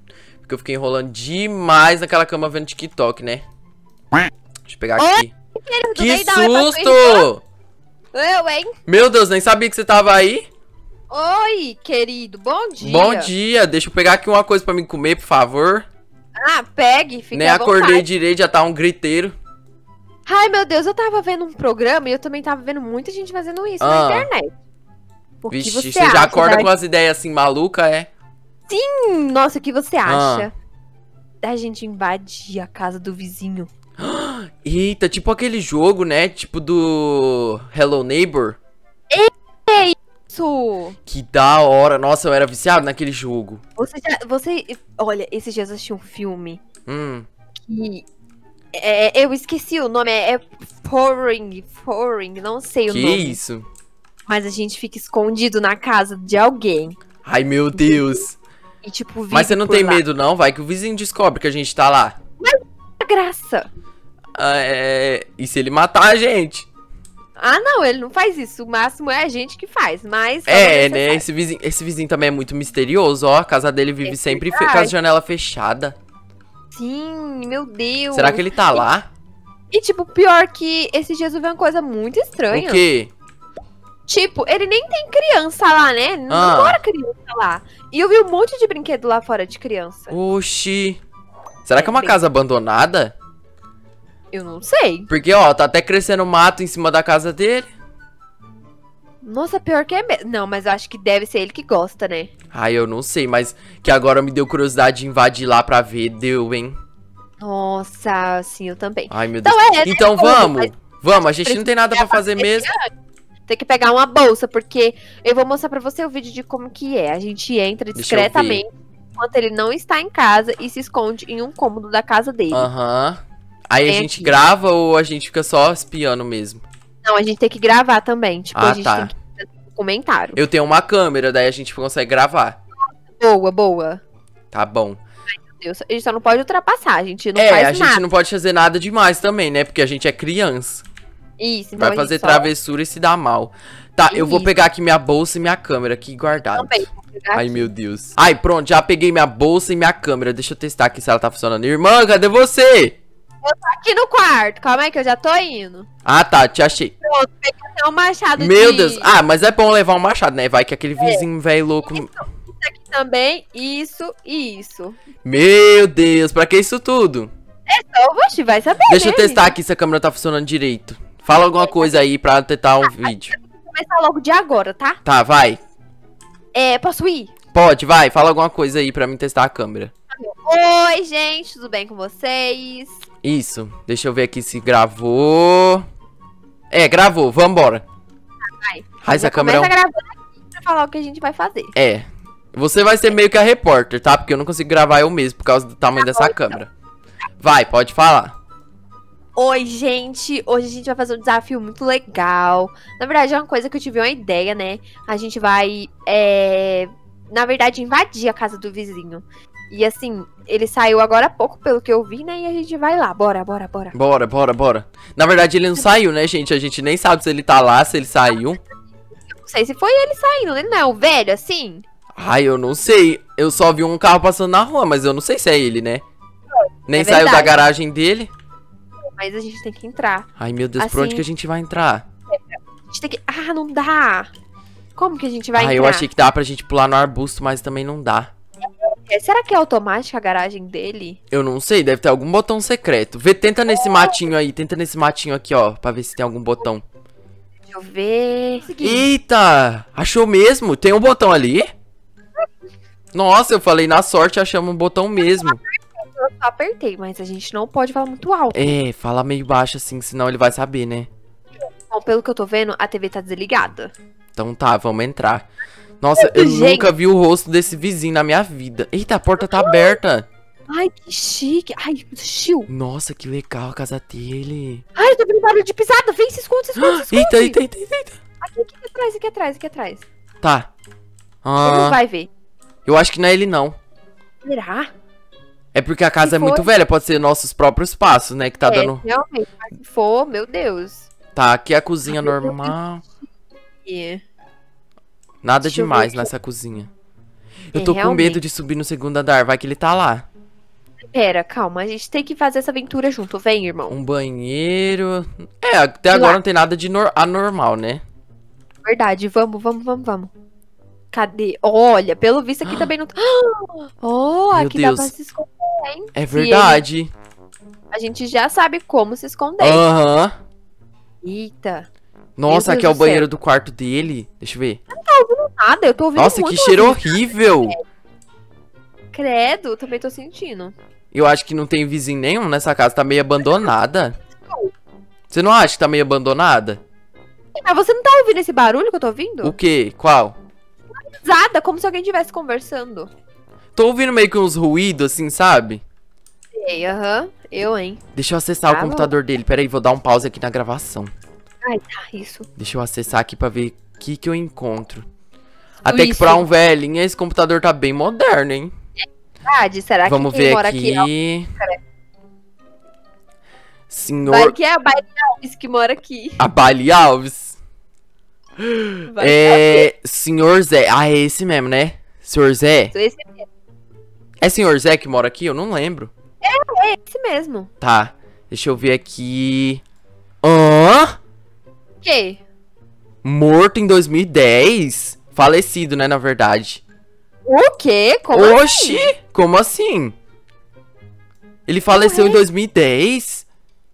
porque eu fiquei enrolando demais naquela cama vendo TikTok, né? Deixa eu pegar aqui. Que oi irmã. susto! Eu, hein? Meu Deus, nem sabia que você tava aí. Oi, querido, bom dia. Bom dia, deixa eu pegar aqui uma coisa pra mim comer, por favor. Ah, pegue, fica Nem à acordei direito, já tá um griteiro. Ai, meu Deus, eu tava vendo um programa e eu também tava vendo muita gente fazendo isso Ah. na internet. O Vixe, que você, você, já acorda da- com as ideias assim maluca, é? Hum, Nossa, o que você Ah. acha da gente invadir a casa do vizinho? Eita, tipo aquele jogo, né? Tipo do Hello Neighbor. Isso! Que da hora. Nossa, eu era viciado naquele jogo. Você já. Você. Olha, esses dias eu assisti um filme Hum. que. é, eu esqueci o nome, é, é Foreign, Foreign, não sei o Que nome. isso? Mas a gente fica escondido na casa de alguém. Ai, meu Deus. E, tipo, Mas você não tem lá. medo, não? Vai que o vizinho descobre que a gente tá lá. graça. Ah, é... E se ele matar a gente? Ah, não, ele não faz isso. O máximo é a gente que faz, mas. É, quando né? Esse vizinho, esse vizinho também é muito misterioso, ó. A casa dele vive É sempre fe- com as janelas fechadas. Sim, meu Deus. Será que ele tá lá? E, tipo, pior que esses dias eu vi uma coisa muito estranha. O quê? Tipo, ele nem tem criança lá, né? Não Ah. mora criança lá. E eu vi um monte de brinquedo lá fora de criança. Oxi. Será que é uma casa abandonada? Eu não sei. Porque, ó, tá até crescendo mato em cima da casa dele. Nossa, pior que é mesmo. Não, mas eu acho que deve ser ele que gosta, né? Ai, eu não sei, mas que agora me deu curiosidade de invadir lá pra ver. Deu, hein? Nossa, sim, eu também. Ai, meu Deus. Então é, Então né, vamos. mas Vamos, a gente não tem nada pra fazer mesmo. Tem que pegar uma bolsa, porque eu vou mostrar pra você o vídeo de como que é. A gente entra discretamente enquanto ele não está em casa e se esconde em um cômodo da casa dele. Aham. Aí a Vem gente aqui. grava ou a gente fica só espiando mesmo? Não, a gente tem que gravar também. Tipo, Ah, a gente tá. tem que fazer um comentário. Eu tenho uma câmera, daí a gente consegue gravar. Boa, boa. Tá bom. Meu Deus, a gente só não pode ultrapassar, a gente não é, faz a gente nada. não pode fazer nada demais também, né? Porque a gente é criança. Isso, então Vai fazer só... travessura e se dar mal. Tá, eu vou Isso. pegar aqui minha bolsa e minha câmera aqui guardado. Também, Ai, meu Deus. Ai, pronto, já peguei minha bolsa e minha câmera. Deixa eu testar aqui se ela tá funcionando. Irmã, cadê você? Aqui no quarto, calma aí que eu já tô indo. Ah, tá, te achei. Pronto, peguei até um machado Meu de... Deus. Ah, mas é bom levar um machado, né? Vai que aquele vizinho velho louco. Isso aqui também, isso e isso. Meu Deus, pra que isso tudo? Então, oxe, vai saber, Deixa eu né, testar aqui se a câmera tá funcionando direito. Fala alguma coisa aí pra tentar um vídeo. gente? Vou começar logo de agora, tá? Tá, vai. É, posso ir? Pode, vai. Fala alguma coisa aí pra mim testar a câmera. Oi, gente, tudo bem com vocês? Isso. Deixa eu ver aqui se gravou. É, gravou. Vambora. Vai. Ai, essa Já câmera é começa gravando aqui pra falar o que a gente vai fazer. É. Você vai ser meio que a repórter, tá? Porque eu não consigo gravar eu mesmo por causa do tamanho dessa câmera. Vai, pode falar. Oi, gente! Hoje a gente vai fazer um desafio muito legal. Na verdade, é uma coisa que eu tive uma ideia, né? A gente vai, é... na verdade, invadir a casa do vizinho. E assim, ele saiu agora há pouco, pelo que eu vi, né? E a gente vai lá. Bora, bora, bora. Bora, bora, bora. Na verdade, ele não saiu, né, gente? A gente nem sabe se ele tá lá, se ele saiu. Não sei se foi ele saindo. Ele não é o velho, assim? Ai, eu não sei. Eu só vi um carro passando na rua, mas eu não sei se é ele, né? Nem É saiu da garagem dele. Mas a gente tem que entrar. Ai, meu Deus, por onde Assim- que a gente vai entrar? A gente tem que... Ah, não dá! Como que a gente vai Ai, entrar? eu achei que dá pra gente pular no arbusto, mas também não dá. É, Será que é automática a garagem dele? Eu não sei, deve ter algum botão secreto. Vê, tenta nesse matinho aí, tenta nesse matinho aqui, ó, pra ver se tem algum botão. Deixa eu ver... Eita! Achou mesmo? Tem um botão ali? Nossa, eu falei na sorte, achamos um botão mesmo. Eu só apertei, mas a gente não pode falar muito alto. É, fala meio baixo assim, senão ele vai saber, né? Bom, pelo que eu tô vendo, a TV tá desligada. Então tá, vamos entrar. Nossa, eu Gente. nunca vi o rosto desse vizinho na minha vida. Eita, a porta tá aberta. Ai, que chique. Ai, chill. Nossa, que legal a casa dele. Ai, eu tô vendo barulho de pisada. Vem, se esconde, se esconde, se esconde. Eita, eita, eita, eita. Aqui, aqui, aqui atrás, aqui atrás, aqui atrás. Tá. Ele não Ah, vai ver. eu acho que não é ele não. Será? É porque a casa Se é muito for- velha, pode ser nossos próprios passos, né? Que tá é, dando. realmente, mas se for, meu Deus. Tá, aqui é a cozinha normal. E- Nada Deixa demais nessa cozinha. Eu É, tô com medo realmente. de subir no segundo andar, vai que ele tá lá. Pera, calma, a gente tem que fazer essa aventura junto. Vem, irmão. Um banheiro. É, até Lá. agora não tem nada de nor- anormal, né? Verdade, vamos, vamos, vamos, vamos. Cadê? Olha, pelo visto aqui também não tá. Oh, Meu aqui Deus. dá pra se esconder. É verdade. A gente já sabe como se esconder. Aham. Eita. Nossa, aqui é o céu. banheiro do quarto dele. Deixa eu ver. Nada, eu tô ouvindo Nossa, que cheiro horrível. Credo, também tô sentindo. Eu acho que não tem vizinho nenhum nessa casa, tá meio abandonada. Você não acha que tá meio abandonada? Mas você não tá ouvindo esse barulho que eu tô ouvindo? O quê? Qual? Risada, como se alguém estivesse conversando. Tô ouvindo meio que uns ruídos assim, sabe? Sei, aham. Eu, hein? Deixa eu acessar o Tá bom. computador dele. Pera aí, vou dar um pause aqui na gravação. Ai, tá, isso. Deixa eu acessar aqui pra ver o que que eu encontro. Até que Isso. pra um velhinho, esse computador tá bem moderno, hein? Verdade, será Vamos que quem ver mora aqui. aqui... Senhor Vai que é a Baile Alves que mora aqui. Abali Alves. Vai É. Senhor Zé. Ah, é esse mesmo, né? Senhor Zé. Esse, É senhor Zé que mora aqui? Eu não lembro. é esse mesmo. Tá. Deixa eu ver aqui. Hã? O quê? Morto em 2010? Falecido, né, na verdade. O quê? Como Oxi! Como assim? Ele faleceu em 2010?